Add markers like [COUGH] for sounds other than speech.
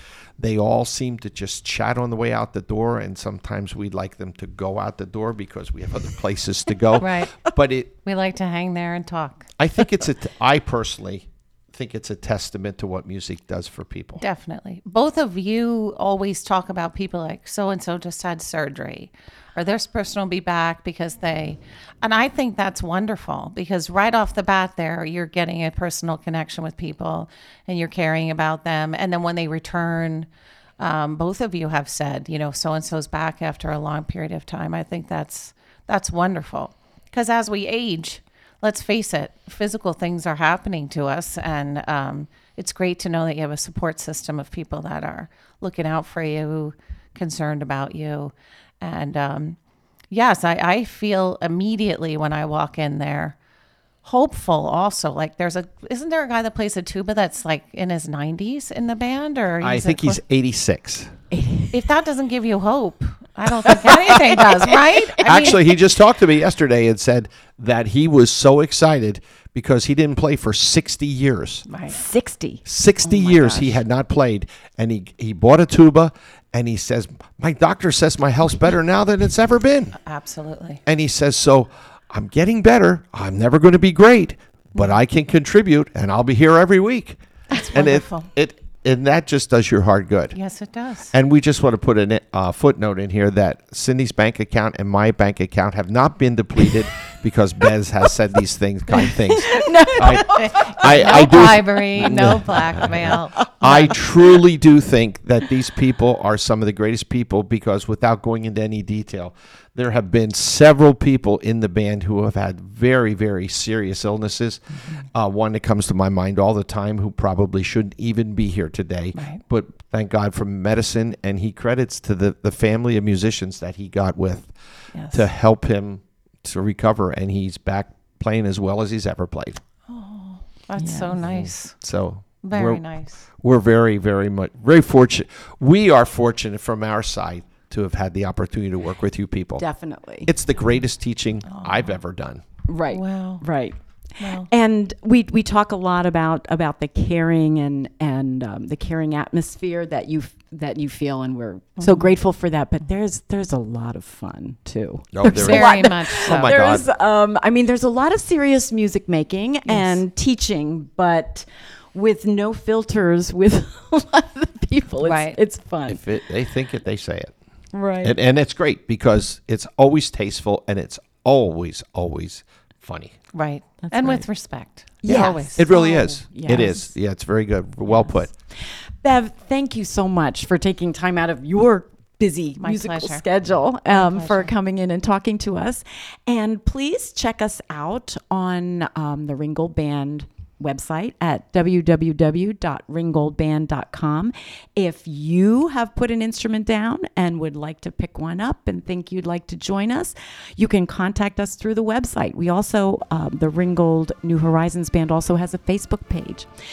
they all seem to just chat on the way out the door, and sometimes we'd like them to go out the door because we have other places to go. Right. But it, we like to hang there and talk. I think it's a, t- I personally think it's a testament to what music does for people. Definitely. Both of you always talk about people like so and so just had surgery or this person will be back because they and I think that's wonderful because right off the bat there you're getting a personal connection with people and you're caring about them and then when they return um, both of you have said, you know, so and so's back after a long period of time. I think that's that's wonderful. Because as we age, let's face it, physical things are happening to us, and um, it's great to know that you have a support system of people that are looking out for you, concerned about you, and um, yes, I, I feel immediately when I walk in there hopeful also like there's a isn't there a guy that plays the tuba that's like in his 90s in the band or I he's a think clo- he's 86. [LAUGHS] if that doesn't give you hope, I don't think anything [LAUGHS] does, right? I mean, Actually, he just talked to me yesterday and said that he was so excited because he didn't play for 60 years. right. sixty. 60 years he had not played and he, he bought a tuba and he says my doctor says my health's better now than it's ever been absolutely. and he says so i'm getting better i'm never going to be great but i can contribute and i'll be here every week and it, wonderful. it and that just does your heart good Yes, it does. and we just want to put a uh, footnote in here that Cindy's bank account and my bank account have not been depleted because Bez has said these things, kind [LAUGHS] things. I, I, no I do [LAUGHS] bribery, no blackmail. I truly do think that these people are some of the greatest people because without going into any detail, there have been several people in the band who have had very, very serious illnesses. Mm-hmm. Uh, one that comes to my mind all the time who probably shouldn't even be here today, Right. but thank God for medicine. And he credits to the, the family of musicians that he got with Yes. to help him to recover. And he's back playing as well as he's ever played. That's so nice. So Very we're- nice. we're very, very much very fortunate. We are fortunate from our side to have had the opportunity to work with you people. Definitely. It's the greatest teaching I've ever done. Right. Wow. Right. Wow. And we we talk a lot about about the caring and and um, the caring atmosphere that you f- that you feel, and we're so grateful for that. But there's there's a lot of fun too. No, there a lot- Very is. Oh much so. my God. there's um, I mean, there's a lot of serious music making and teaching, but with no filters with [LAUGHS] a lot of the people. It's, Right. it's fun. If it, they think it, they say it, Right. and, and it's great because it's always tasteful and it's always, always funny. Right. That's and right. with respect. Yes. Always. It really Oh, is. yes. It is. Yeah, it's very good. Well put. Bev, thank you so much for taking time out of your busy My musical pleasure. schedule um, for coming in and talking to us. And please check us out on um, the Ringgold Band website at www.ringgoldband.com. If you have put an instrument down and would like to pick one up and think you'd like to join us, you can contact us through the website. We also, um, the Ringgold New Horizons Band also has a Facebook page.